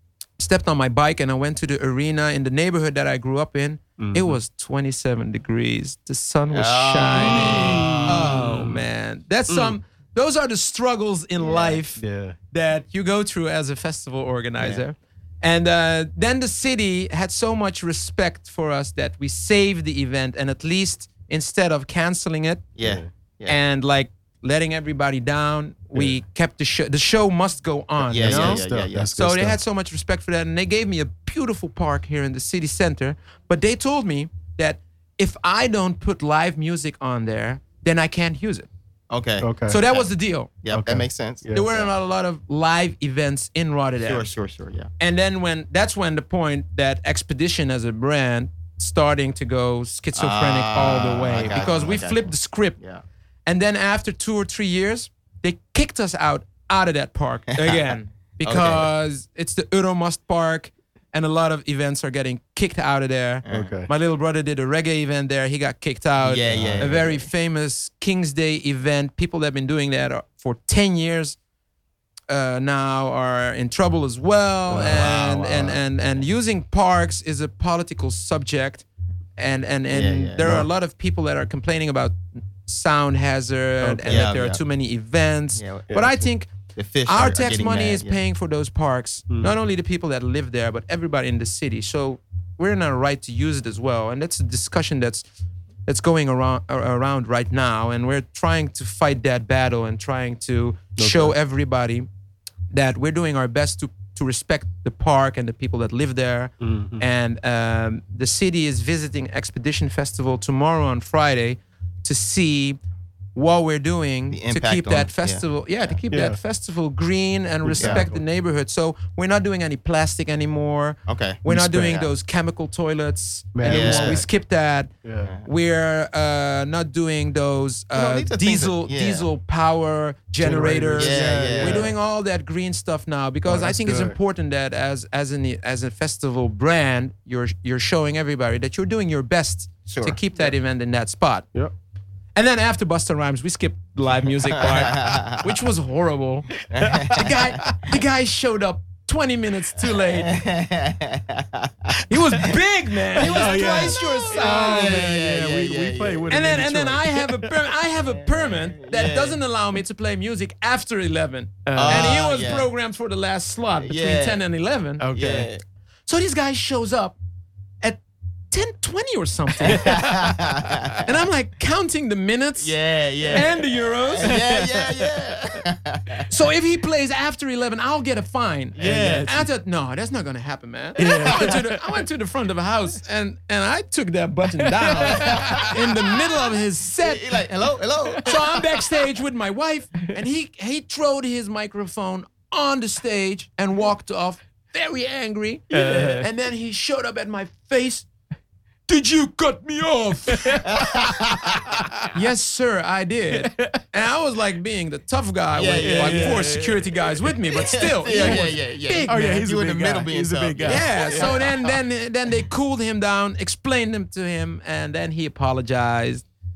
stepped on my bike and I went to the arena in the neighborhood that I grew up in, it was 27 degrees. The sun was Oh. shining. Oh man. That's some those are the struggles in life yeah. that you go through as a festival organizer. And uh, then the city had so much respect for us that we saved the event and at least instead of canceling it Yeah. Yeah. and like letting everybody down, we kept the show. The show must go on. Yeah, you know? yeah, Good yeah, stuff. yeah. That's So good they stuff. had so much respect for that, and they gave me a beautiful park here in the city center. But they told me that if I don't put live music on there, then I can't use it. Okay. Okay. So that was the deal. Yeah, Okay. that makes sense. Yeah. There were not a lot of live events in Rotterdam. Sure, sure, sure. Yeah. And then when that's when the point that Expedition as a brand starting to go schizophrenic all the Ah, I way got because you, we I got flipped you. the script. Yeah. And then after two or three years, they kicked us out out of that park again because it's the Euromast Park and a lot of events are getting kicked out of there. okay. My little brother did a reggae event there. He got kicked out. Yeah, yeah, A yeah, very famous King's Day event. People that have been doing that are- for 10 years uh, now are in trouble as well. and, wow, and wow. and and using parks is a political subject. And and and Yeah, yeah, there are yeah. a lot of people that are complaining about sound hazard and that Okay. Oh, Yeah, there are yeah. too many events. Yeah, But yeah. I think The fish. are- our are tax getting money mad, is yeah. Hmm. paying for those parks. Not only the people that live there, but everybody in the city. So we're in our right to use it as well, and that's a discussion that's that's going around ar- around right now, and we're trying to fight that battle and trying to show everybody that we're doing our best to to respect the park and the people that live there. Mm-hmm. And um, the city is visiting Expedition Festival tomorrow on Friday to see what we're doing The to impact keep on- that yeah. festival yeah, to keep Yeah. that festival green and respect the neighborhood so we're not doing any plastic anymore Okay. we're not Respect. doing those chemical toilets Man, anymore. yeah. we skip that Yeah. we're uh, not doing those don't uh, need to think diesel of- yeah. diesel power generators. Generators, Yeah, yeah, We're yeah. Oh, doing all that green stuff now because I that's think good. it's important that as as an as a festival brand, you're you're showing everybody that you're doing your best Sure. to keep that event in that spot. Yep. And then after Busta Rhymes, we skipped the live music part, which was horrible. The guy the guy showed up 20 minutes too late. He was big, man. He was Oh, yeah. twice your Oh, size. yeah, yeah, yeah, we, yeah, we yeah. play with and it then in and then I Detroit. have a per- I have a permit that doesn't allow me to play music after eleven, Uh, and he Ah, was yeah. programmed for the last slot between Yeah. Oh. ten and eleven. okay. So this guy shows up at ten twenty or something, Yeah. and I'm like counting the minutes yeah, yeah. and the euros. yeah, yeah, yeah. So if he plays after eleven, I'll get a fine. Yeah. And I thought, no, that's not gonna happen, man. I, went to the, I went to the front of the house and and I took that button down in the middle of his set. He like, hello, hello. So I'm backstage with my wife, and he he throwed his microphone on the stage and walked off very angry. And then he showed up at my face. Did you cut me off? yes, sir, I did. And I was like being the tough guy Yeah, with yeah, like yeah, four yeah. security guys with me, but still. he yeah, yeah, was- yeah, yeah. big, Oh yeah, man. he's You a in big the guy. middle being he's a tough. big guy. Yeah, so then then then they cooled him down, explained him to him, and then he apologized,